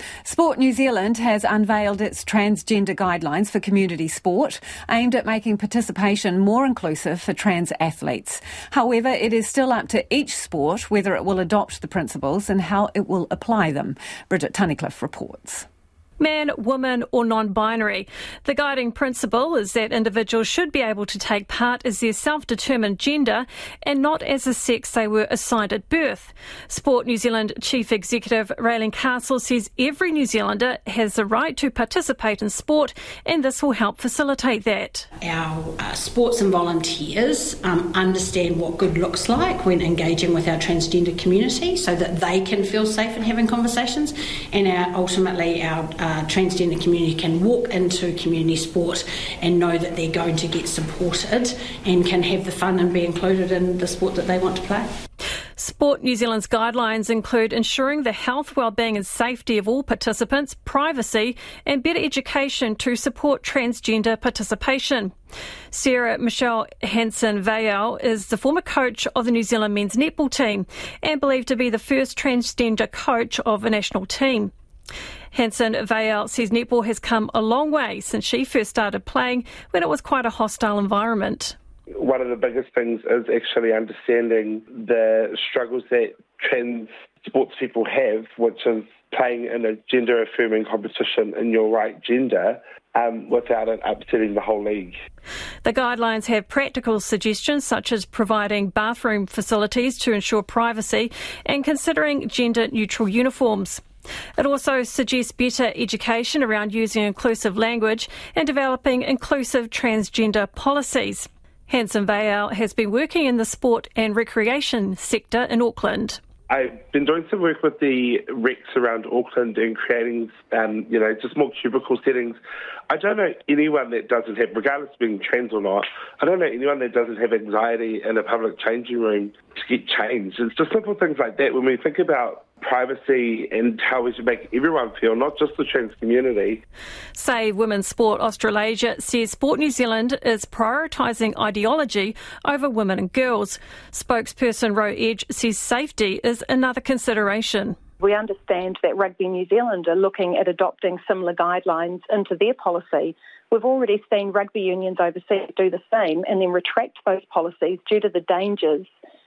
Sport New Zealand has unveiled its transgender guidelines for community sport, aimed at making participation more inclusive for trans athletes. However, it is still up to each sport whether it will adopt the principles and how it will apply them. Bridget Tunnicliffe reports man, woman, or non binary. The guiding principle is that individuals should be able to take part as their self determined gender and not as the sex they were assigned at birth. Sport New Zealand Chief Executive Raelene Castle says every New Zealander has the right to participate in sport, and this will help facilitate that. Our uh, sports and volunteers um, understand what good looks like when engaging with our transgender community so that they can feel safe in having conversations, and our, ultimately our uh, transgender community can walk into community sport and know that they're going to get supported and can have the fun and be included in the sport that they want to play. Sport New Zealand's guidelines include ensuring the health, well-being and safety of all participants, privacy and better education to support transgender participation. Sarah Michelle Hansen Vayal is the former coach of the New Zealand men's netball team and believed to be the first transgender coach of a national team. Hansen Vale says netball has come a long way since she first started playing when it was quite a hostile environment. One of the biggest things is actually understanding the struggles that trans sports people have, which is playing in a gender affirming competition in your right gender um, without it upsetting the whole league. The guidelines have practical suggestions such as providing bathroom facilities to ensure privacy and considering gender neutral uniforms. It also suggests better education around using inclusive language and developing inclusive transgender policies. Hansen Vale has been working in the sport and recreation sector in Auckland. I've been doing some work with the recs around Auckland and creating, um, you know, just more cubicle settings. I don't know anyone that doesn't have, regardless of being trans or not, I don't know anyone that doesn't have anxiety in a public changing room to get changed. It's just simple things like that. When we think about privacy and how we should make everyone feel, not just the trans community. Save Women's Sport Australasia says Sport New Zealand is prioritising ideology over women and girls. Spokesperson Ro Edge says safety is another consideration. We understand that Rugby New Zealand are looking at adopting similar guidelines into their policy. We've already seen rugby unions overseas do the same and then retract those policies due to the dangers